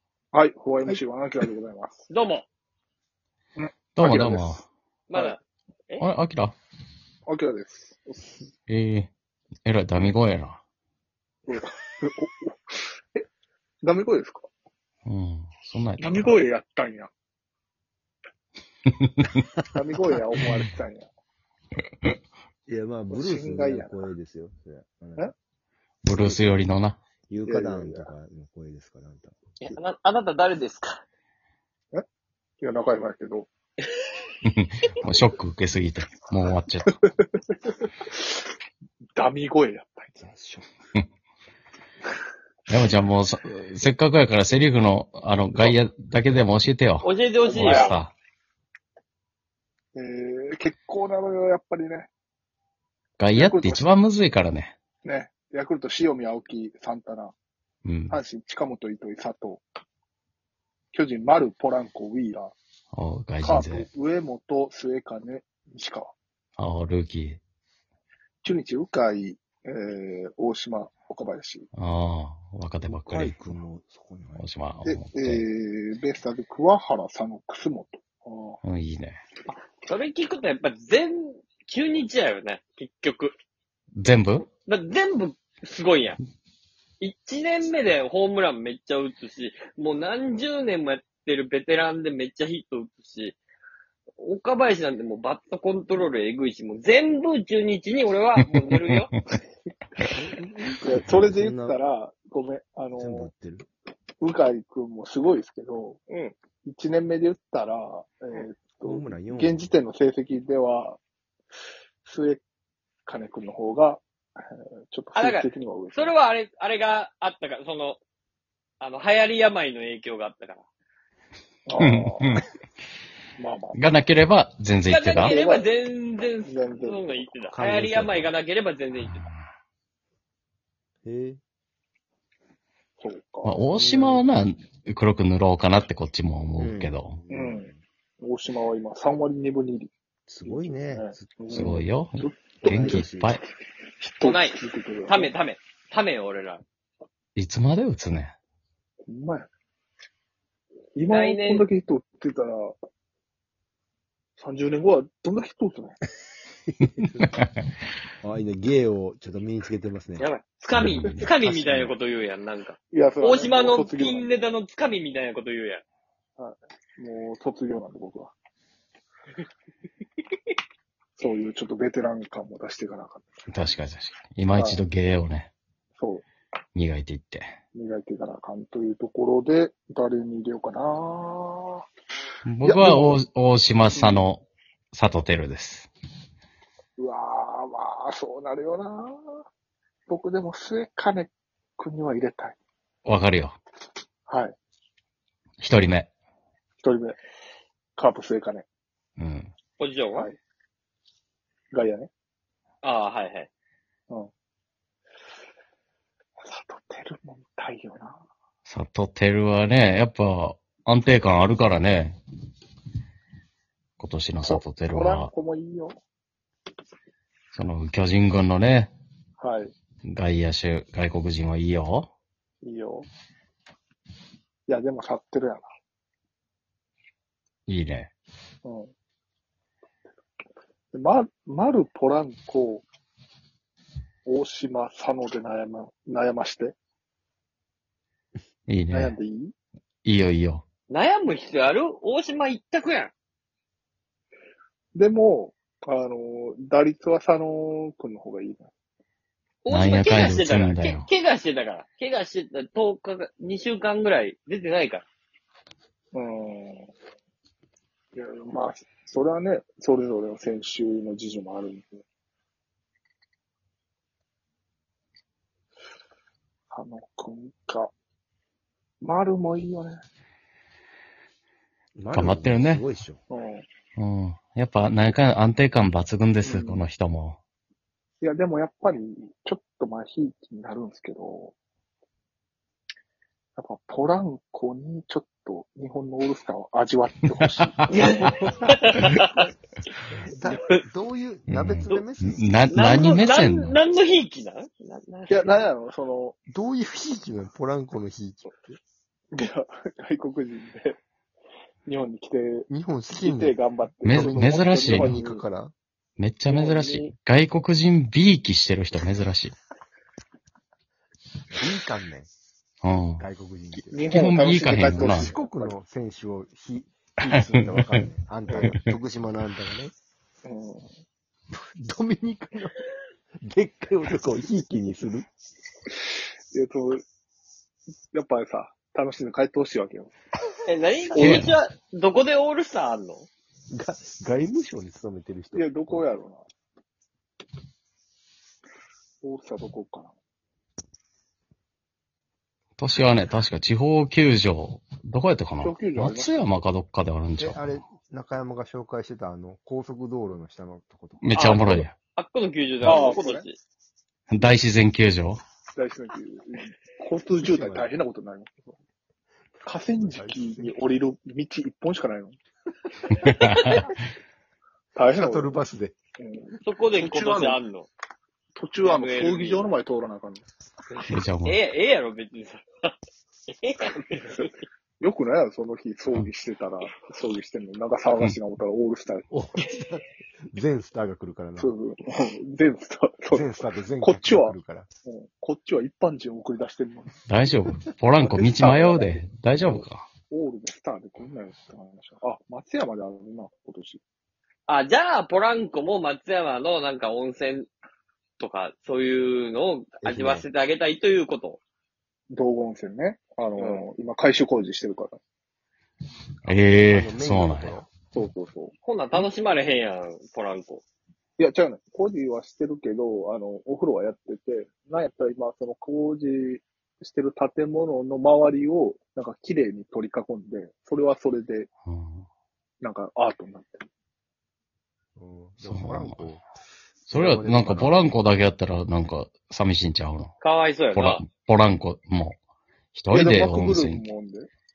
はい、ホワイ MC はアキラでございます。どうも。どうもアキラどうですも。まだ、はあれ、アキラアキラです。えええらい、ダミ声やな。ダメ声ですかうん。そんなんやダったメかな声やった んや。ダメ声や思われてたんや。いや、まあ、ブルース心の外やな声ですよ。それうんえブルース寄りのな。有価団とかの声ですから、あんた。えあなあなた誰ですかいや、仲良くないけど。もうショック受けすぎて。もう終わっちゃっダミ声やったんや。た。 山ちゃんもうそ、せっかくやからセリフの、あの、外野だけでも教えてよ。教えてほしいもうよ。さ、えー、結構なのよ、やっぱりね。外野って一番むずいからね。ね。ヤクルト、塩見、青木、サンタナ、うん。阪神、近本、糸井、佐藤、巨人、丸、ポランコ、ウィーラおう外ー、カ人ー勢。プ、上本、末金、西川、おうルーキ中日、鵜飼、えー、大島、岡林、ー。ああ、若手ばっかカイり。君もそこに入大る。島。で、えー、ベースターズ、桑原、佐野、楠本。あうん、いいね。それ聞くとやっぱ全、9日やよね、結局。全部だって全部すごいやん。1年目でホームランめっちゃ打つし、もう何十年もやってるベテランでめっちゃヒット打つし、岡林なんてもうバットコントロールえぐいし、もう全部中日に俺はもう寝る よ。ーいやそれで言ったら、ごめん、あ全部売っの、てる。向井くんもすごいですけど、うん。 1年目で言ったら、えホーーっムラと、ン4現時点の成績では、末金くんの方が、えーちょっと成績的には上ですそれはあれ、あれがあったから、その、あの、流行り病の影響があったから。あうん、ーうまあまあん。がなければ全然いってがなたけ。れば全然、そ全んな然の言ってた。流行り病がなければ全然言ってた。へえ。そうまあ、か。大島はな、黒く塗ろうかなってこっちも思うけど。うん大島は今3割2分2厘。すごいね。ずっとすごいようん。元気いっぱい。人ない続けてるよねため、。ため。ためよ、俺ら。いつまで打つねん。ほんまや。今、こ来年んだけヒット打ってたら、30年後はどんだけヒット打つの あ、いいね。芸をちょっと身につけてますね。やばい。つかみ、つかみみたいなこと言うやん、なんか。いや、それはね大島の卒業ピなんンでネタのつかみみたいなこと言うやん。もう卒業なんで僕は。 そういうちょっとベテラン感も出していかなあかった。確かに確かに。今一度芸をね、そう。磨いていって。磨いていかなあかんというところで、誰に入れようかな僕は大大島佐野、佐藤輝です。うわー、まあ、そうなるよな僕でも末金君には入れたい。わかるよ。はい。一人目。一人目。カープ末金。うん。ポジションは、はい外野ね。ああ、はいはい。佐藤輝も見たいよな。佐藤輝はね、やっぱ安定感あるからね。今年の佐藤輝ポランは、コもいいよ。その巨人軍のね、はい。外野手、外国人はいいよ。いいよ。いや、でも去ってるやな。いいね。うん。でま、丸、ポランコ、大島、佐野で悩ま、悩まして。いい悩んね。でいい、いいよいいよ。悩む必要ある大島一択やん。でも、あの、打率は佐野くんの方がいいな。大島怪我してたかなんやから。んや打つんだけよ怪我してたから。怪我してた10日が、2週間ぐらい出てないから。うん。いや、まあ、それはね、それぞれの選手の事情もあるんで。佐野くんか。丸もいいよね。頑張ってるねすごいっしょ。うん。うん。やっぱ、なんか安定感抜群です、うんこの人も。いや、でもやっぱり、ちょっとまあ、ひいきになるんですけど、やっぱポランコにちょっと日本のオールスターを味わってほし い。だどういう、鍋つでメッセージな、何目線ななんの何のひいきなんなないや、なんやろ、その、どういうひいきなのポランコのひいきって。いや外国人で日本に来て、日本好き来になてる。頑張って。め珍し日日本い本にに行行くくかからら。めっちゃ珍しい。外国人 B 期してる人珍しい。いいかんねん。うん。外国人って。日基本楽いいしかんでへ帰っんてよほなしい。四国の選手をひ、ひいきするのわ かんねん。あんたが、徳島のあんたがね、うんドミニカの、でっかい男をひいきにする。えっと、やっぱりさ、楽しんで帰ってほしいわけよ。え、何今年は、どこでオールスターあんのが、外務省に勤めてる人。いや、どこやろうな。オールスターどこかな。今年はね、確か地方球場、どこやったかな地方球場あります松山かどっかであるんちえゃあれう、中山が紹介してたあの、高速道路の下のとことか。めっちゃおもろいやあっこの球場だ。ああ今年そうねん。大自然球場大事な交通渋滞大変なことになるの。河川敷に降りる道一本しかないの。大シ変なャこトとルバスで。うんそこで今年あんの。途中あの、競技場の前通らなあかんの。めっちゃおもえろえい。、ええやろ、別にさ。ええやろ、別に。よくないやろ、その日、葬儀してたら、葬儀してんの。なんか騒がしいな思ったら、オールスター。お全スターが来るからなそ。うそう。 全スター。そう全スターと全こっちは来るから。うんこっちは一般人を送り出してんのに。大丈夫。ポランコ道迷うで。大丈夫か。オールのスターでこんなんやって話した。あ、松山であるな、今年。あ、じゃあ、ポランコも松山のなんか温泉とか、そういうのを味わわせてあげたいということ。道後温泉ね。あの、今改修工事してるから。ええあのそうなんや。。そうそうそう。こんなん楽しまれへんやん、ポランコ。いや、違うね。工事はしてるけど、あの、お風呂はやってて、なんやったら今、その工事してる建物の周りを、なんか綺麗に取り囲んで、それはそれで、うんなんかアートになってる。うんでそうもポランコそれはなんかポランコだけやったらなんか寂しいんちゃうのかわいそうやポラな。、ポランコ、もう。一人いでやもマ温クブルー泉。ムもおんで。